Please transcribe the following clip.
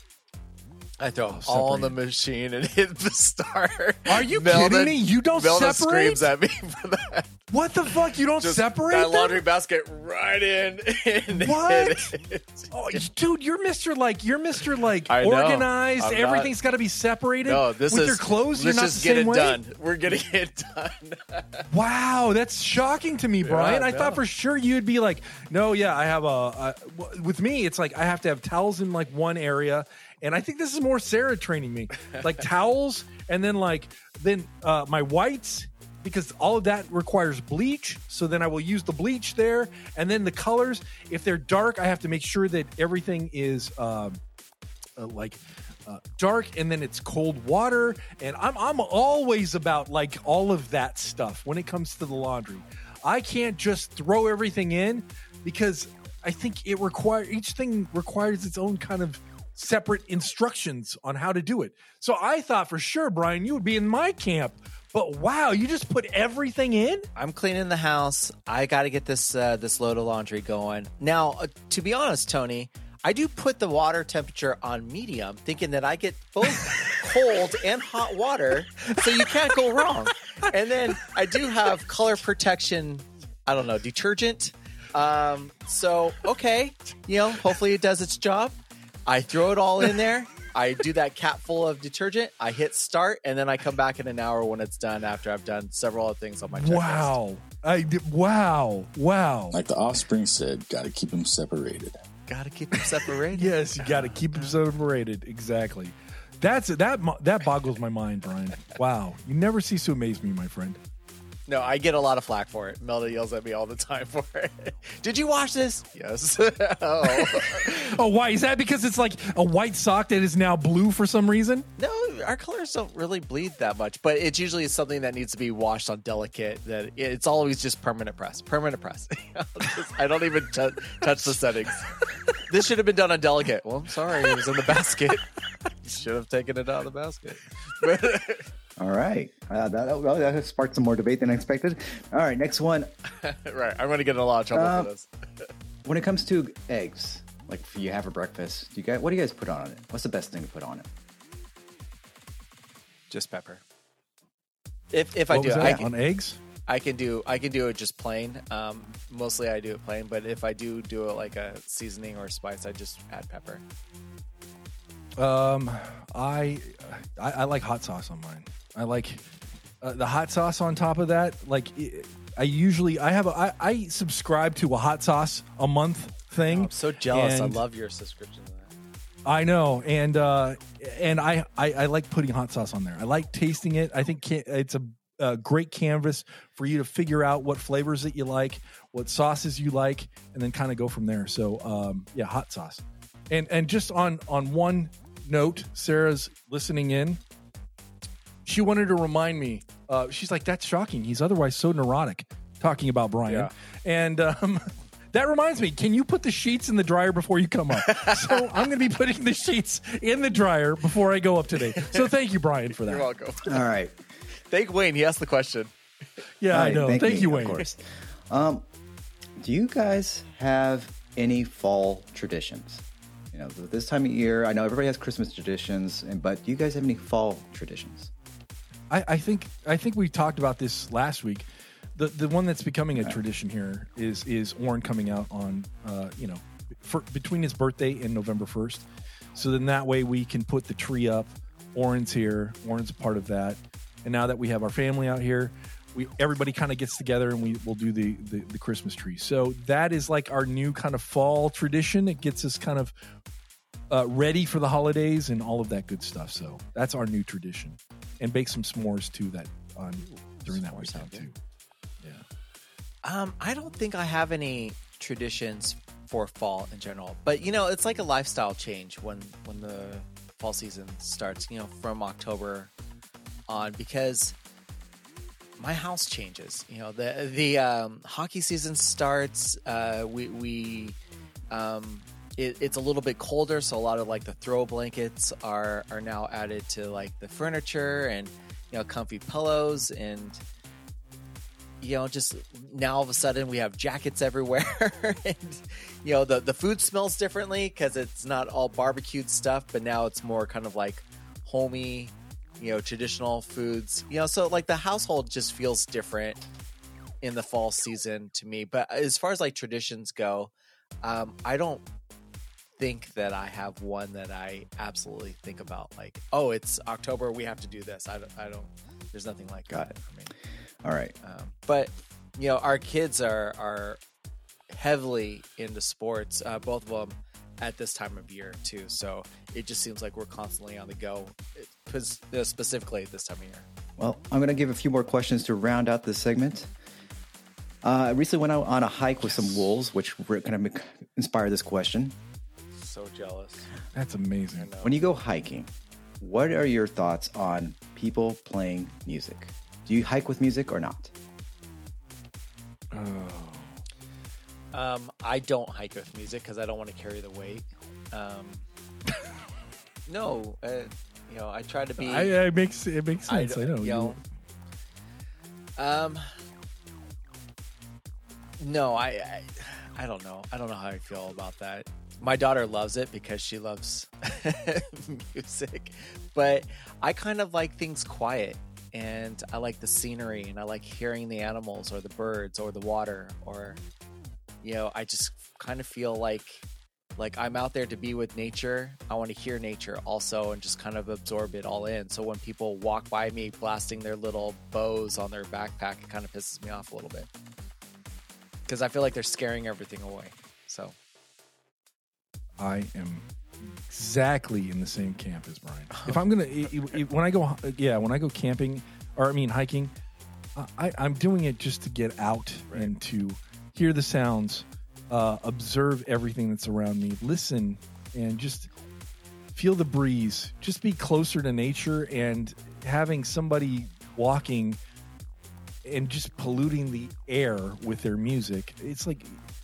I throw Oh, all in the machine and hit the start. Are you Meldon- kidding me? You don't Meldon separate? screams at me for that. What the fuck? You don't Just separate that them? laundry basket right in. What? Oh, dude, you're Mr. Like you're Mr. Like I organized. I'm Everything's got to be separated. No, this with is your clothes. You're not the get same it way? done. We're getting it done. Wow, that's shocking to me, Brian. I no. thought for sure you'd be like, no, yeah, I have a. With me, it's like I have to have towels in like one area, and I think this is more Sarah training me, like towels, and then like then uh, my whites because all of that requires bleach. So then I will use the bleach there, and then the colors. If they're dark, I have to make sure that everything is. Um, uh, like uh, dark and then it's cold water and I'm I'm always about like all of that stuff when it comes to the laundry. I can't just throw everything in because I think it require each thing requires its own kind of separate instructions on how to do it. So I thought for sure Brian you would be in my camp. But wow, you just put everything in? I'm cleaning the house. I got to get this uh, this load of laundry going. Now, uh, to be honest, Tony, I do put the water temperature on medium, thinking that I get both cold and hot water, so you can't go wrong. And then I do have color protection I don't know, detergent. Um, so okay, you know, hopefully it does its job. I throw it all in there. I do that cap full of detergent. I hit start, and then I come back in an hour when it's done. After I've done several other things on my checklist. Wow. I did, wow. Wow. Like the offspring said, got to keep them separated. Gotta keep them separated. Yes, you got to keep them separated. Exactly. That's that. That boggles my mind, Brian. Wow, you never cease to amaze me, my friend. No, I get a lot of flack for it. Melda yells at me all the time for it. Did you watch this? Yes. oh. Oh, why is that? Because it's like a white sock that is now blue for some reason. No, our colors don't really bleed that much, but it's usually something that needs to be washed on delicate. That it's always just permanent press, permanent press. I don't even t- touch the settings. This should have been done on delicate. Well, I'm sorry, it was in the basket. Should have taken it out of the basket. All right. Uh, that, well, that sparked some more debate than I expected. All right, next one. right, I'm going to get in a lot of trouble Uh, for this. When it comes to eggs, like you have for breakfast, do you guys what do you guys put on it? What's the best thing to put on it? Just pepper. If if I do, was it, that? I can, on eggs. I can do I can do it just plain. Um, mostly I do it plain, but if I do do it like a seasoning or spice, I just add pepper. Um, I, I I like hot sauce on mine. I like uh, the hot sauce on top of that. Like i- I usually I have a I, I subscribe to a hot sauce a month thing. Oh, I'm so jealous. I love your subscription. I know, and uh, and I, I I like putting hot sauce on there. I like tasting it. I think it's a, a great canvas for you to figure out what flavors that you like, what sauces you like, and then kind of go from there. So um, yeah, hot sauce. And and just on on one note, Sarah's listening in. She wanted to remind me. Uh, she's like, "That's shocking. He's otherwise so neurotic." Talking about Brian, Yeah. and um, that reminds me. Can you put the sheets in the dryer before you come up? so I'm going to be putting the sheets in the dryer before I go up today. So thank you, Brian, for that. You're welcome. All right. Thank Wayne. He asked the question. Yeah, All I know. Thank, me, you, Wayne. of course. Um, do you guys have any fall traditions? You know, this time of year, I know everybody has Christmas traditions, and but do you guys have any fall traditions? I, I think I think we talked about this last week. The the one that's becoming a tradition here is is Oren coming out on uh, you know for, between his birthday and November first. So then that way we can put the tree up. Oren's here. Oren's a part of that. And now that we have our family out here, we everybody kind of gets together and we will do the, the the Christmas tree. So that is like our new kind of fall tradition. It gets us kind of uh, ready for the holidays and all of that good stuff. So that's our new tradition, and bake some s'mores too. That on during that weekend too. Yeah. Um, I don't think I have any traditions for fall in general, but you know, it's like a lifestyle change when when the fall season starts. You know, from October on, because my house changes. You know, the the um, hockey season starts. Uh, we we um, it, it's a little bit colder, so a lot of like the throw blankets are are now added to like the furniture and you know comfy pillows and you know just now all of a sudden we have jackets everywhere and you know the the food smells differently because it's not all barbecued stuff but now it's more kind of like homey you know traditional foods you know so like the household just feels different in the fall season to me but as far as like traditions go um i don't think that i have one that i absolutely think about like oh it's october we have to do this i don't, I don't there's nothing like Got that it. for me All right. um, but you know, our kids are are heavily into sports. Uh, both of them at this time of year too. So it just seems like we're constantly on the go, uh, specifically this time of year. Well, I'm going to give a few more questions to round out this segment. Uh, I recently went out on a hike with some wolves, which kind of inspired this question. So jealous. That's amazing. When you go hiking, what are your thoughts on people playing music? Do you hike with music or not? Oh. Um, I don't hike with music because I don't want to carry the weight. Um, no, uh, you know, I try to be. I, it makes it makes sense. I, don't- know. you know, Um, no, I, I, I don't know. I don't know how I feel about that. My daughter loves it because she loves music, but I kind of like things quiet. and I like the scenery and I like hearing the animals or the birds or the water or you know, I just kind of feel like like I'm out there to be with nature. I want to hear nature also and just kind of absorb it all in. So when people walk by me blasting their little Bose on their backpack, it kind of pisses me off a little bit. Cuz I feel like they're scaring everything away. So I am exactly in the same camp as Brian. If I'm gonna, when I go, yeah, when I go camping or I mean hiking, I, I'm doing it just to get out and to hear the sounds, uh, observe everything that's around me, listen, and just feel the breeze. Just be closer to nature and having somebody walking and just polluting the air with their music. It's like,